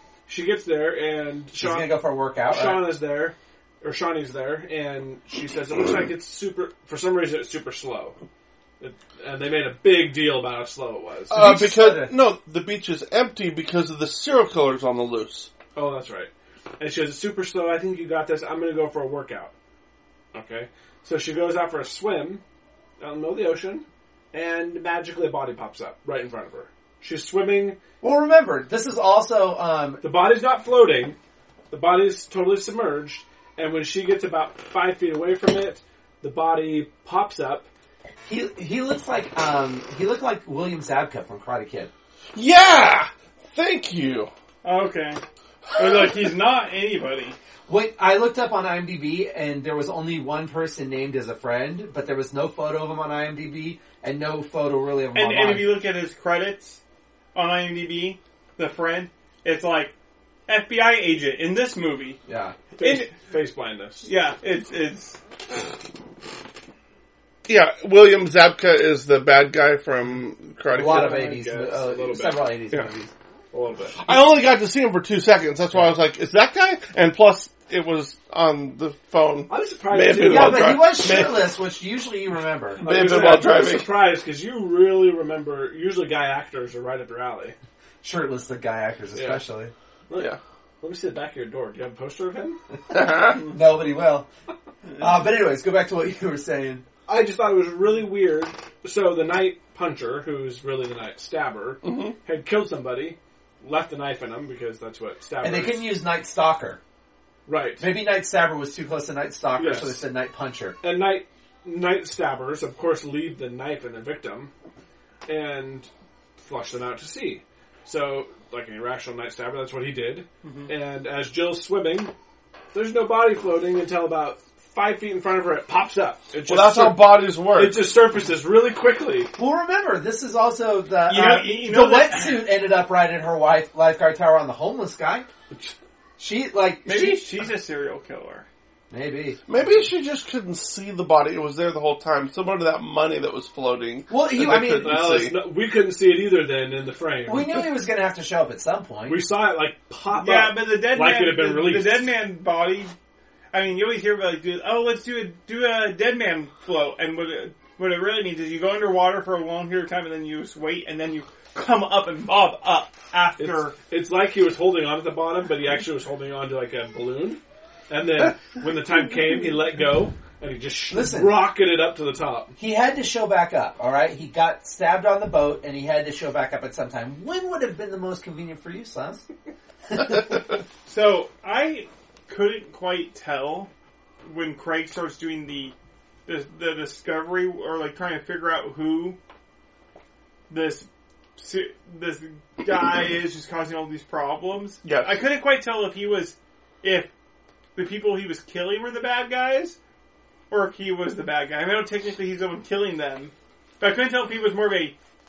she gets there and She's Sean, gonna go for a workout. right? Sean is there, or Shawnee's there, and she says it looks like it's super. For some reason, it's super slow, it, and they made a big deal about how slow it was. Uh, beach is because flooded. no, the beach is empty because of the serial killers on the loose. oh, that's right. And she says it's super slow. I think you got this. I'm going to go for a workout. Okay, so she goes out for a swim out in the middle of the ocean, and magically a body pops up right in front of her. She's swimming. Well, remember, this is also um, The body's not floating. The body's totally submerged. And when she gets about five feet away from it, the body pops up. He he looks like um he looked like William Zabka from Karate Kid. Yeah, thank you. okay. But look, he's not anybody. Wait, I looked up on IMDb and there was only one person named as a friend, but there was no photo of him on IMDb and no photo really of him And, and online. if you look at his credits on IMDb, the friend, it's like FBI agent in this movie. yeah, Face, It- face blindness. Yeah, it's it's Yeah, William Zabka is the bad guy from Karate a lot Kid. of eighties, guess, a little uh, bit. several eighties Yeah. movies. A little bit. I only got to see him for two seconds. That's why I was like, "Is that guy?" And plus, it was on the phone. I'm May surprised. have too. been Yeah, Well, but he dri- was man. shirtless, which usually you remember. I was May have been gonna while say, I'm driving. surprised because you really remember. Usually, guy actors are right up your alley. Shirtless, the guy actors especially. Yeah. Let me see the back of your door. Do you have a poster of him? Nobody will. Uh, but anyways, go back to what you were saying. I just thought it was really weird. So the night puncher, who's really the night stabber, had killed somebody, left the knife in him because that's what stabbers. Mm-hmm. And they couldn't use Night Stalker. right. Maybe Night Stabber was too close to Night Stalker, Yes. so they said Night Puncher. and night night stabbers, of course, leave the knife in their victim and flush them out to sea. So, like an irrational night stabber, Mm-hmm. that's what he did. And as Jill's swimming, there's no body floating until about five feet in front of her, it pops up. It just Well, that's sur- how bodies work. it just surfaces really quickly. Well, remember, this is also the You know- uh, you- you know the that- wetsuit ended up right at her wife lifeguard tower on the homeless guy. She like Maybe she, she's a serial killer. maybe. Maybe she just couldn't see the body. It was there the whole time. Similar to that money that was floating. Well, That he, they I mean, couldn't Well, see. it's not, we couldn't see it either then in the frame. we knew he was going to have to show up at some point. We saw it like pop Yeah, up. but the dead like man, it had been the, released. the dead man body. I mean, you always hear about like, do- oh, let's do a do a dead man float, and what it, what it really means is you go underwater for a long period of time, and then you just wait, and then you come up and bob up It's, after. it's like he was holding on at the bottom, but he actually was holding on to like a balloon. And then when the time came, he let go and he just sh- Listen. rocketed it up to the top. he had to show back up. All right, he got stabbed on the boat, and he had to show back up at some time. When would have been the most convenient for you, Sons? So I couldn't quite tell when Craig starts doing the the, the discovery or like trying to figure out who this se- this guy is who's causing all these problems. Yeah. I couldn't quite tell if he was if the people he was killing were the bad guys or if he was the bad guy. I know technically he's the one killing them, but I couldn't tell if he was more of a